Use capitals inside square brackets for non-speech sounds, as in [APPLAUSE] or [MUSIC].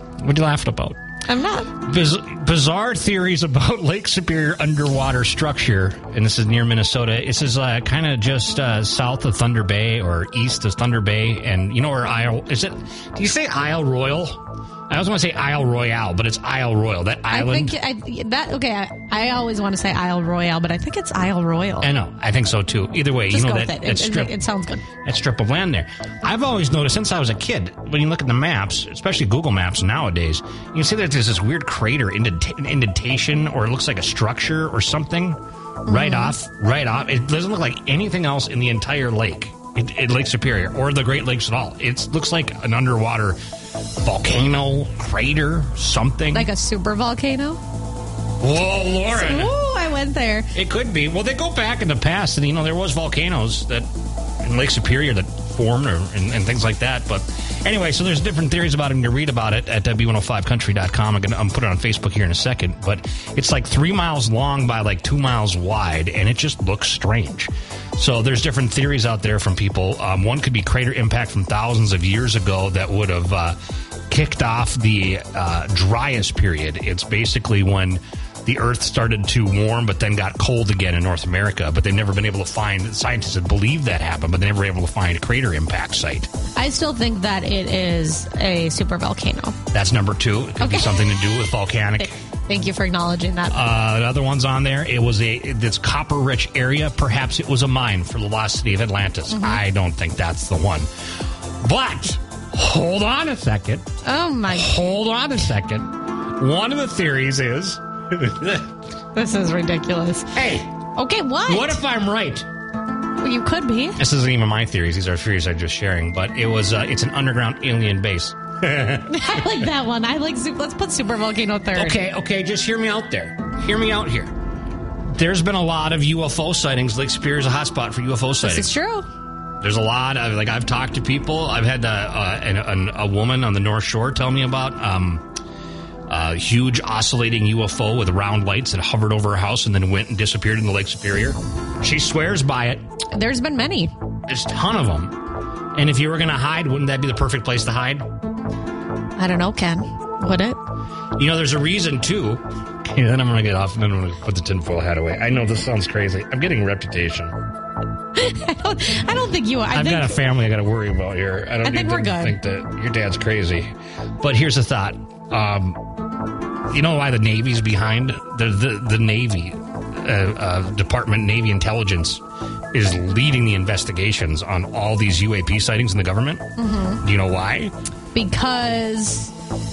What you laughed about? I'm not. Biz- bizarre theories about [LAUGHS] Lake Superior underwater structure, and this is near Minnesota. This is uh, kind of just uh, south of Thunder Bay or east of Thunder Bay, and you know where Isle is it? Do you say Isle Royal? I always want to say Isle Royale, but it's Isle Royal. That island. I think I, that okay. I, I always want to say Isle Royale, but I think it's Isle Royal. I know. I think so too. Either way, Just you know go that, with it. that It- strip it. It sounds good. that strip of land there. I've always noticed since I was a kid, when you look at the maps, especially Google Maps nowadays, you can see that there's this weird crater indent- indentation, or it looks like a structure or something. Mm-hmm. Right off, right off. It doesn't look like anything else in the entire lake, it, it, Lake Superior, or the Great Lakes at all. It looks like an underwater volcano, crater, something. Like a super volcano. whoa, Lauren! Ooh, I went there. It could be. Well, they go back in the past, and you know there was volcanoes that in Lake Superior that formed or, and, and things like that. But anyway, so there's different theories about it. and You can read about it at w105country.com. I'm gonna I'm put it on Facebook here in a second. But it's like three miles long by like two miles wide, and it just looks strange. So there's different theories out there from people. Um, one could be crater impact from thousands of years ago that would have uh, kicked off the uh, driest period. It's basically when the Earth started to warm, but then got cold again in North America. But they've never been able to find. Scientists have believed that happened, but they never were able to find a crater impact site. I still think that it is a super volcano. That's number two. It could be Okay. something to do with volcanic. Thank you for acknowledging that. Uh, the other one's on there. It was a this copper rich area. Perhaps it was a mine for the lost city of Atlantis. I don't think that's the one. But hold on a second. oh my, Hold on a second. One of the theories is, [LAUGHS] this is ridiculous. hey, Okay, what? what if I'm right? you could be? [LAUGHS] This isn't even my theories; these are theories I'm just sharing. But it was uh, it's an underground alien base. I like that one. I like. Super, let's put super volcano third. Okay, okay, just hear me out there. Hear me out here. There's been a lot of UFO sightings. Lake Superior is a hotspot for UFO sightings. this is true. There's a lot of like I've talked to people. I've had uh, uh, an, an, a woman on the North Shore tell me about um, a huge oscillating UFO with round lights that hovered over her house and then went and disappeared in the Lake Superior. She swears by it. There's been many. There's a ton of them. And if you were going to hide, wouldn't that be the perfect place to hide? I don't know, Ken. Would it? You know, there's a reason [LAUGHS] too. Okay, then I'm going to get off and then I'm going to put the tinfoil hat away. I know this sounds crazy. I'm getting reputation. I don't. I don't think you. Are. I I've think got a family I got to worry about here. I don't I think need we're them to good. think that your dad's crazy. But here's the thought. Um, you know why the Navy's behind? The the, the Navy uh, uh, Department Navy Intelligence is leading the investigations on all these UAP sightings in the government. Mm-hmm. Do you know why? because.